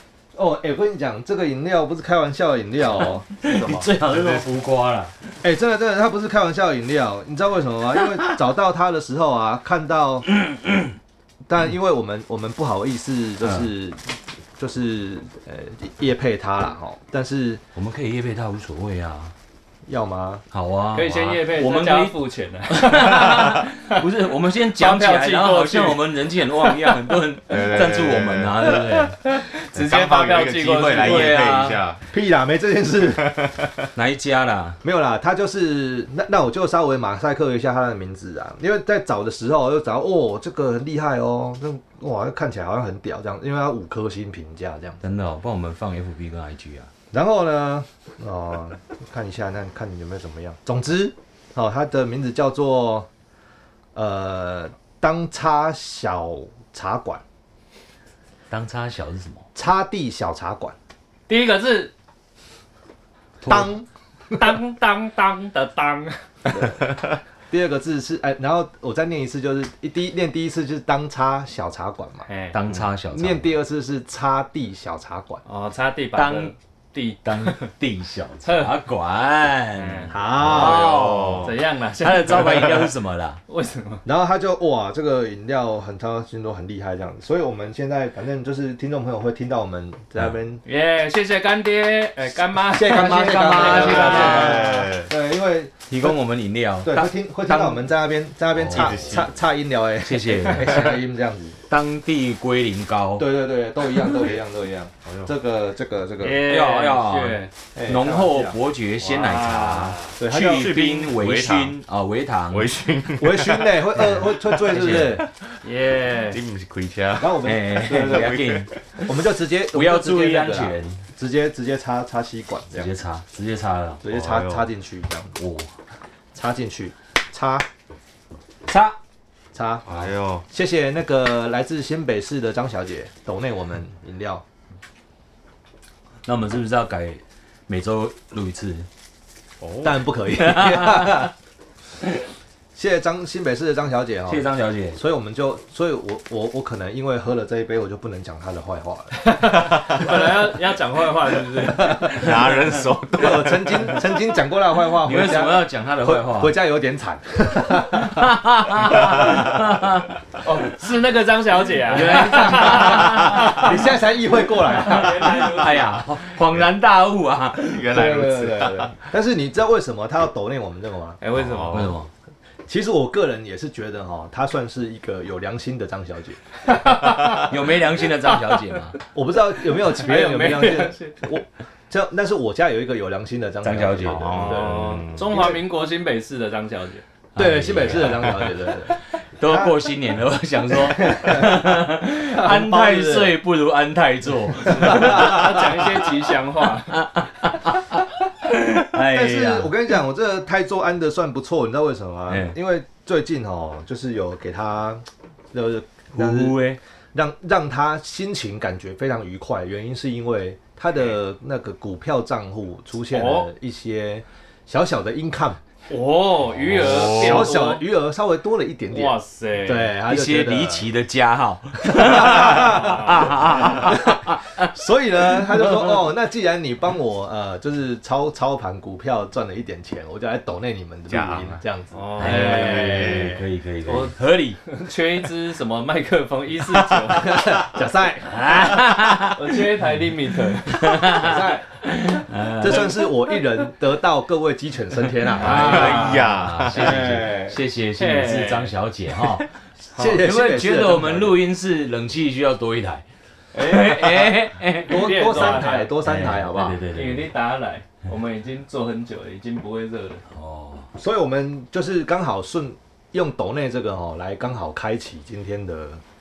哦。哎、我跟你讲，这个饮料不是开玩笑的饮料哦。 是什你么？最好是送浮瓜啦。哎、真的真的，它不是开玩笑的饮料，你知道为什么 吗？因为找到它的时候啊，看 到，但因为我们我们不好意思，嗯就是、就是呃夜配它啦哈，但是我们可以夜配他无所谓啊。要吗？好啊，可以先夜夜配，我们再可加以付钱的。不是，我们先讲起发票来，寄然后好过去像我们人气很旺一样，很多人对对对赞助我们啊，对不对？直接刚发好有一个票寄机过去啊会来验配一下，屁啦，没这件事，哪一家啦？没有啦，它就是那那我就稍微马赛克一下它的名字啊，因为在找的时候又找到哦，这个很厉害哦，那哇看起来好像很屌这样，因为它五颗星评价这样。真的哦，帮我们放 FB 跟 IG 啊。然后呢，哦，看一下，那看你有没有怎么样。总之，哦，它的名字叫做呃当差小茶馆，当差小是什么？插地小茶馆，第一个是当。当当当的当，第二个字是哎，然后我再念一次，就是一第一念第一次就是当差小茶馆嘛，哎，当差小茶念第二次是插地小茶馆。哦，擦地板的当地，当地小茶馆嗯。好，怎样啦？它的招牌饮料是什么啦？为什么？然后他就哇，这个饮料很超新多，很厉害这样子。所以我们现在反正就是听众朋友会听到我们在那边耶，谢谢干爹，哎，干妈，谢谢干妈，谢谢干妈，谢谢干妈。对对，因为提供我们饮料。对，当会听会听到我们在那边在那边哦差一直差差音聊哎，谢谢差音这样子。当地龟苓膏，对对对，都一样，都一样，都一样。这个这个这个，耶，要要谢啊哎浓厚开玩笑伯爵鲜奶茶，对，它叫去冰微醺啊，微糖。微醺，微醺嘞，会饿会会醉是不谢是？耶，你不是开车，然后我哎，们 哎对哎不对要对，紧，我们就直接不要注意安，我们全，就直接这个啦直接直接插插吸管啊这直样接，插，直接插了。直接哎插呦插进去这样，哦，插进去，插插，插。哎呦，谢谢那个来自新北市的张小姐，抖内我们饮料。那我们是不是要改每周录一次？哦哦当然不 可以。谢谢张新北市的张小姐哈、谢谢张小姐，所以我们就，所以我我我可能因为喝了这一杯，我就不能讲她的坏话了。本来要要讲坏话是不是？拿人手，因为我 曾经曾经讲过她的坏话，你回为什么家要讲她的坏回话？回家有点 惨。哦，是那个张小姐啊，原来是这样你现在才意会过来、 啊，哎呀，恍然大悟啊！原来如对对此，对对但是你知道为什么她要抖内我们这个吗？哎，为什么？为什么？其实我个人也是觉得哈、她算是一个有良心的张小姐。有没良心的张小姐吗？我不知道有没有别人有没有良心，心？我这但是我家有一个有良心的张张小小姐对对对哦，中华民国新北市的张小姐，哎对，新北市的张小姐，对对对，都过新年了，我 想说，安太岁不如安太 座。她讲一些吉祥话，哎但是呀我，跟你讲，我这个台州安的算不错，你知道为什么吗嗯？因为最近哦，就是有给他，就是让呜呜哎，让让他心情感觉非常愉快，原因是因为他的那个股票账户出现了哦一些小小的 income，哦，余额变小多小的余额稍微多了一点点哇。塞，对，他一就觉些得离，奇的加号，所以呢，他就说哦，那既然你帮我呃，就是操操盘股票赚了一点钱，我就来抖内你们的录音啊加这样子。哦，哎，哎可以可以可我以，合理。缺一支什么麦克 风一四九，假赛， 我缺一台 limit，假赛， 这算是我一人得道，各位鸡犬升天 啊！哎啊呀，谢谢谢谢新北市张小姐哈，谢谢哎有没新有北市觉的得朋我们友录音室冷气需要多一台？哎哎 哎，多变多多三了台，多三台好不好对？对因对为对，你打来，我们已经做很久了，已经不会热了。哦，所以我们就是刚好顺用抖内这个哦，来刚好开启今天的